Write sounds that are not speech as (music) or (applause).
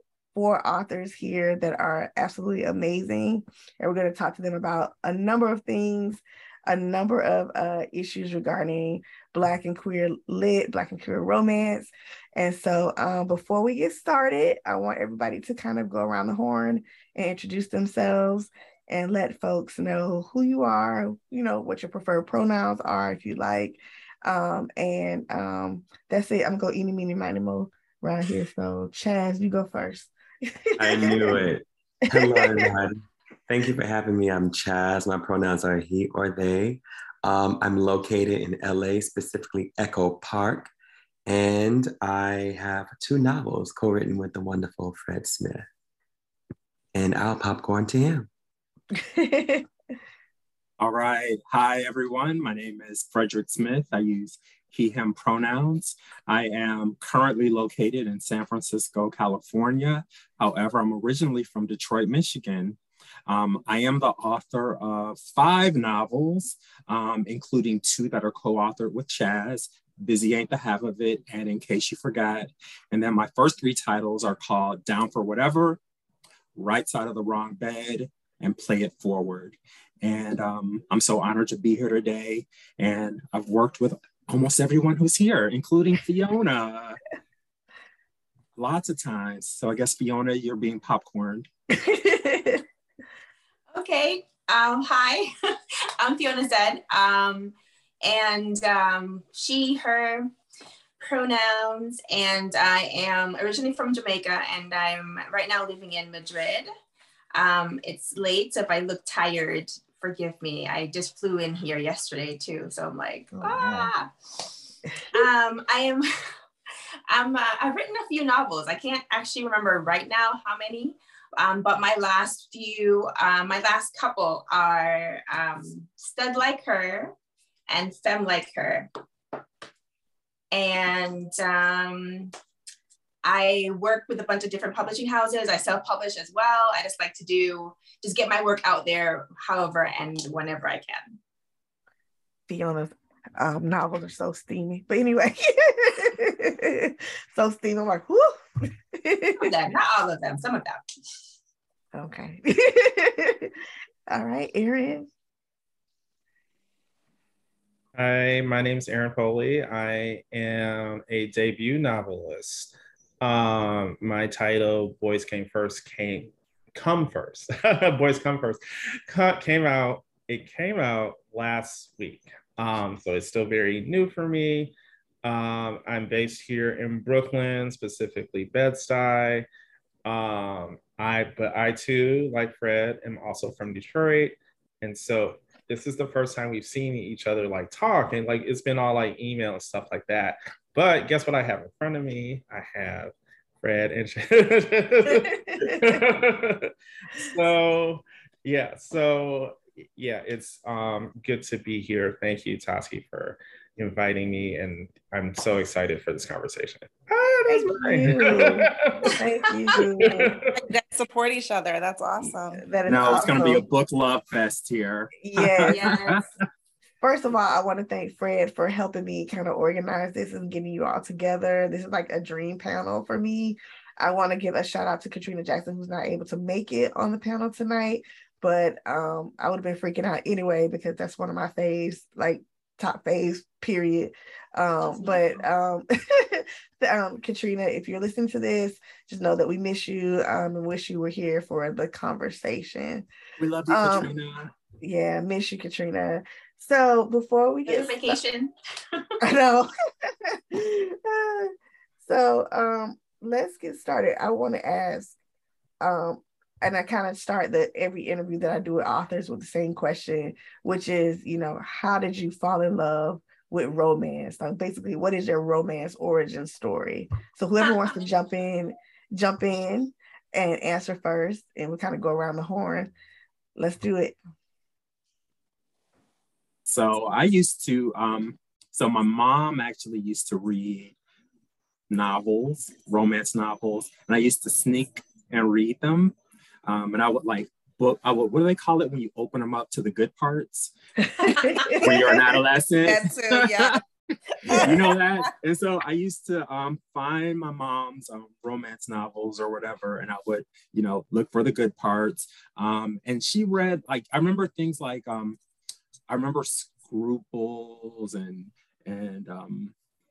four authors here that are absolutely amazing, and we're going to talk to them about a number of things a number of uh, issues regarding Black and queer lit, Black and queer romance. And so um, before we get started, I want everybody to kind of go around the horn and introduce themselves and let folks know who you are, you know, what your preferred pronouns are if you like. Um, and um, that's it. I'm going to go eeny, meeny, miny, mo around here. So Chaz, you go first. I knew it. (laughs) Hello, everybody. Thank you for having me. I'm Chaz. My pronouns are he or they. Um, I'm located in LA, specifically Echo Park, and I have two novels co written with the wonderful Fred Smith. And I'll popcorn to him. (laughs) All right. Hi, everyone. My name is Frederick Smith. I use he, him pronouns. I am currently located in San Francisco, California. However, I'm originally from Detroit, Michigan. Um, I am the author of five novels, um, including two that are co-authored with Chaz, Busy Ain't the Half of It, and In Case You Forgot. And then my first three titles are called Down for Whatever, Right Side of the Wrong Bed, and Play It Forward. And um, I'm so honored to be here today. And I've worked with almost everyone who's here, including Fiona. (laughs) Lots of times. So I guess Fiona, you're being popcorned. (laughs) Okay. Um, hi, (laughs) I'm Fiona Zedde. Um, and um, she, her pronouns. And I am originally from Jamaica and I'm right now living in Madrid. Um, it's late, so if I look tired, forgive me. I just flew in here yesterday too. So I'm like, oh, ah. (laughs) um, I am. (laughs) I'm, uh, I've written a few novels. I can't actually remember right now how many, um, but my last few, uh, my last couple are um, Stud Like Her and Femme Like Her. And um, I work with a bunch of different publishing houses. I self-publish as well. I just like to do, just get my work out there however and whenever I can. Fiona's um, novels are so steamy. But anyway, (laughs) so steamy. I'm like, whoo. not all of them, some of them. Okay. (laughs) all right, Aaron. Hi, my name is Aaron Foley. I am a debut novelist. Um, my title, Boys Came First, came come first. (laughs) Boys Come First came out. It came out last week. Um, so it's still very new for me. Um, I'm based here in Brooklyn, specifically Bed-Stuy. Um, I, but I too, like Fred, am also from Detroit, and so this is the first time we've seen each other like talk, and like it's been all like email and stuff like that. But guess what? I have in front of me. I have Fred and (laughs) so yeah. So yeah, it's um, good to be here. Thank you, Toski, for inviting me, and I'm so excited for this conversation. Ah, (laughs) Thank you. (laughs) Thank you. support each other. That's awesome. That is no, awesome. it's going to be a book love fest here. Yes. (laughs) yes. First of all, I want to thank Fred for helping me kind of organize this and getting you all together. This is like a dream panel for me. I want to give a shout out to Katrina Jackson, who's not able to make it on the panel tonight but um, I would have been freaking out anyway because that's one of my faves, like top phase period. Um, but um, (laughs) um, Katrina, if you're listening to this, just know that we miss you um, and wish you were here for the conversation. We love you, um, Katrina. Yeah, miss you, Katrina. So before we get vacation, (laughs) I know. (laughs) so um, let's get started. I want to ask um, and I kind of start the every interview that I do with authors with the same question, which is, you know, how did you fall in love with romance? Like basically, what is your romance origin story? So whoever wants to jump in, jump in and answer first, and we kind of go around the horn. Let's do it. So I used to, um, so my mom actually used to read novels, romance novels, and I used to sneak and read them. Um, and I would like book. I would, what do they call it when you open them up to the good parts (laughs) when you're an adolescent? That too, yeah. (laughs) you know that and so i used to um, find my mom's um, romance novels or whatever and i would you know look for the good parts um, and she read like i remember things like um, i remember scruples and and um,